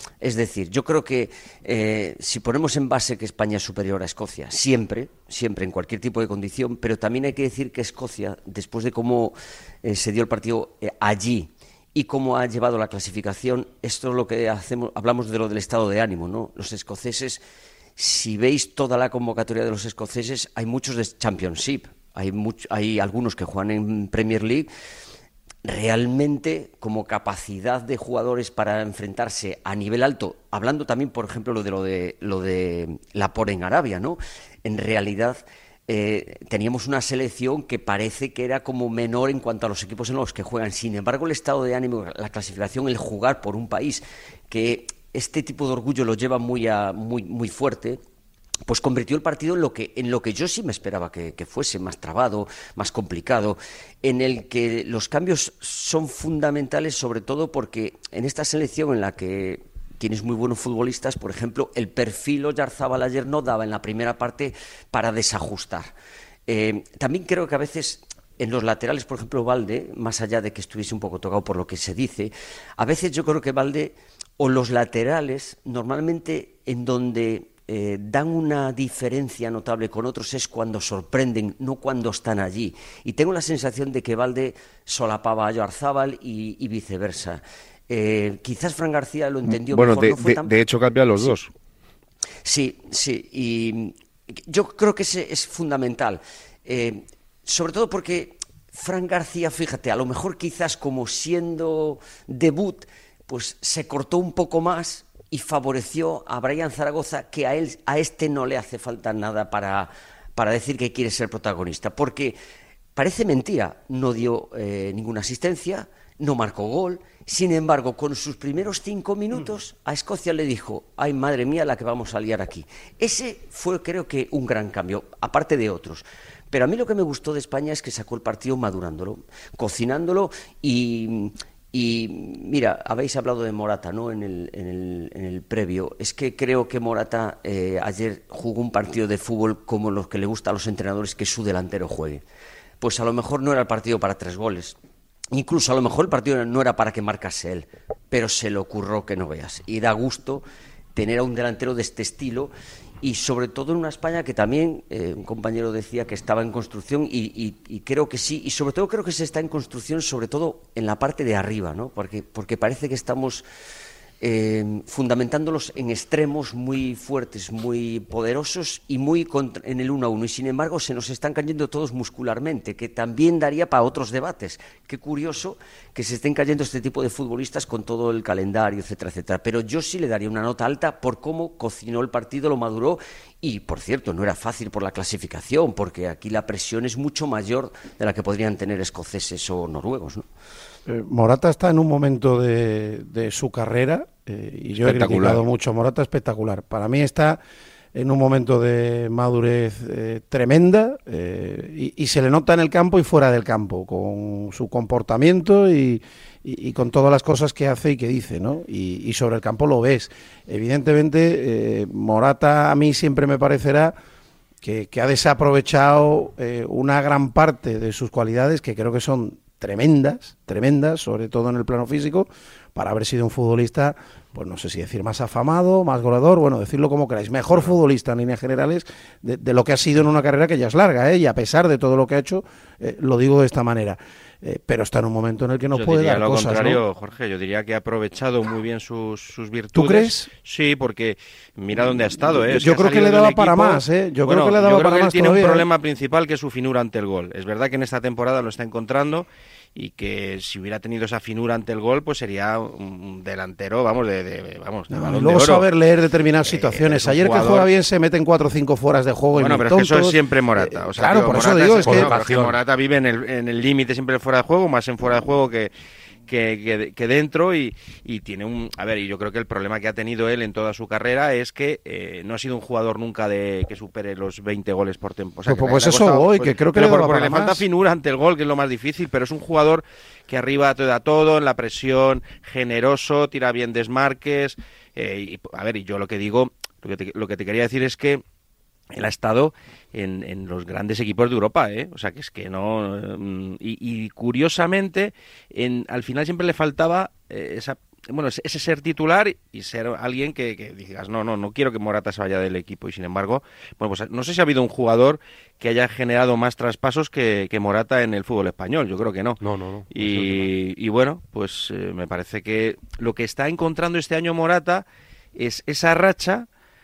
Es decir, yo creo que eh, si ponemos en base que España es superior a Escocia, siempre, siempre, en cualquier tipo de condición, pero también hay que decir que Escocia, después de cómo eh, se dio el partido allí, y cómo ha llevado la clasificación, esto es lo que hacemos, hablamos de lo del estado de ánimo, ¿no? Los escoceses, si veis toda la convocatoria de los escoceses, hay muchos de Championship, hay, much- hay algunos que juegan en Premier League. Realmente, como capacidad de jugadores para enfrentarse a nivel alto, hablando también, por ejemplo, lo de lo de lo de Laporte en Arabia, ¿no? En realidad, eh, teníamos una selección que parece que era como menor en cuanto a los equipos en los que juegan. Sin embargo, el estado de ánimo, la clasificación, el jugar por un país que este tipo de orgullo lo lleva muy, muy, muy fuerte, pues convirtió el partido en lo que, en lo que yo sí me esperaba que, fuese, más trabado, más complicado, en el que los cambios son fundamentales, sobre todo porque en esta selección en la que tienes muy buenos futbolistas, por ejemplo, el perfil Oyarzábal ayer no daba en la primera parte para desajustar. Eh, también creo que a veces en los laterales, por ejemplo, Valde, más allá de que estuviese un poco tocado por lo que se dice, a veces yo creo que Valde o los laterales, normalmente en donde eh, dan una diferencia notable con otros es cuando sorprenden, no cuando están allí. Y tengo la sensación de que Valde solapaba a Joarzábal y, y viceversa. Eh, quizás Fran García lo entendió bueno, mejor. De, de, hecho, cambia los dos. Sí, sí. Y yo creo que ese es fundamental. Eh, sobre todo porque Fran García, fíjate, a lo mejor quizás como siendo debut, pues se cortó un poco más y favoreció a Brian Zaragoza, que a él, a este no le hace falta nada para, para decir que quiere ser protagonista. Porque parece mentira, no dio eh, ninguna asistencia, no marcó gol, sin embargo, con sus primeros cinco minutos, a Escocia le dijo, ay madre mía, la que vamos a liar aquí. Ese fue, creo que, un gran cambio, aparte de otros. Pero a mí lo que me gustó de España es que sacó el partido madurándolo, cocinándolo y, mira, habéis hablado de Morata ¿no? en, el, en, el, previo. Es que creo que Morata eh, ayer jugó un partido de fútbol como los que le gusta a los entrenadores que su delantero juegue. Pues a lo mejor no era el partido para tres goles, Incluso a lo mejor el partido no era para que marcase él, pero se le ocurrió que no veas. Y da gusto tener a un delantero de este estilo y sobre todo en una España que también eh, un compañero decía que estaba en construcción y, y, creo que sí y sobre todo creo que se está en construcción sobre todo en la parte de arriba, ¿no? Porque porque parece que estamos eh, fundamentándolos en extremos muy fuertes, muy poderosos y muy en el uno a uno. Y sin embargo se nos están cayendo todos muscularmente, que también daría para otros debates. Qué curioso que se estén cayendo este tipo de futbolistas con todo el calendario, etcétera, etcétera. Pero yo sí le daría una nota alta por cómo cocinó el partido, lo maduró y, por cierto, no era fácil por la clasificación, porque aquí la presión es mucho mayor de la que podrían tener escoceses o noruegos. ¿no? Eh, Morata está en un momento de, su carrera, eh, y yo he criticado mucho Morata, espectacular. Para mí está en un momento de madurez eh, tremenda y, se le nota en el campo y fuera del campo, con su comportamiento y, con todas las cosas que hace y que dice, ¿no? Y, sobre el campo lo ves. Evidentemente, Morata a mí siempre me parecerá que, que ha desaprovechado una gran parte de sus cualidades, que creo que son tremendas, tremendas, sobre todo en el plano físico, para haber sido un futbolista, pues no sé si decir más afamado, más goleador, bueno, decirlo como queráis, mejor futbolista en líneas generales de, lo que ha sido en una carrera que ya es larga, ¿eh? y a pesar de todo lo que ha hecho, eh, lo digo de esta manera. Eh, pero está en un momento en el que no puede dar lo cosas. contrario, Jorge, yo diría que ha aprovechado muy bien sus, sus virtudes. ¿Tú crees? Sí, porque mira dónde ha estado. ¿eh? Yo, creo que le daba para más. ¿eh? Yo creo que le daba para más. tiene un problema principal que es su finura ante el gol. Es verdad que en esta temporada lo está encontrando y que si hubiera tenido esa finura ante el gol, pues sería un delantero, vamos, de, vamos, de balón luego saber leer determinadas eh, situaciones. Ayer que juega bien se meten cuatro o cinco fueras de juego. Bueno, pero es que eso es siempre Morata. O sea, claro, por eso digo, es, que... Morata vive en el límite siempre fuera de juego, más en fuera de juego que que, que, dentro y, y, tiene un... A ver, y yo creo que el problema que ha tenido él en toda su carrera es que eh, no ha sido un jugador nunca de que supere los 20 goles por temporada. pues, pues eso voy, que creo que le, le falta finura ante el gol, que es lo más difícil, pero es un jugador que arriba te da todo, en la presión, generoso, tira bien desmarques. Eh, y, a ver, y yo lo que digo, lo que lo que te quería decir es que él ha estado en, los grandes equipos de Europa, ¿eh? O sea, que es que no... Mm, y, curiosamente, en, al final siempre le faltaba eh, esa bueno, ese ser titular y ser alguien que, digas, no, no, no quiero que Morata se vaya del equipo. Y sin embargo, bueno, pues no sé si ha habido un jugador que haya generado más traspasos que, Morata en el fútbol español. Yo creo que no. No, no, no. Y, bueno, pues eh, me parece que lo que está encontrando este año Morata es esa racha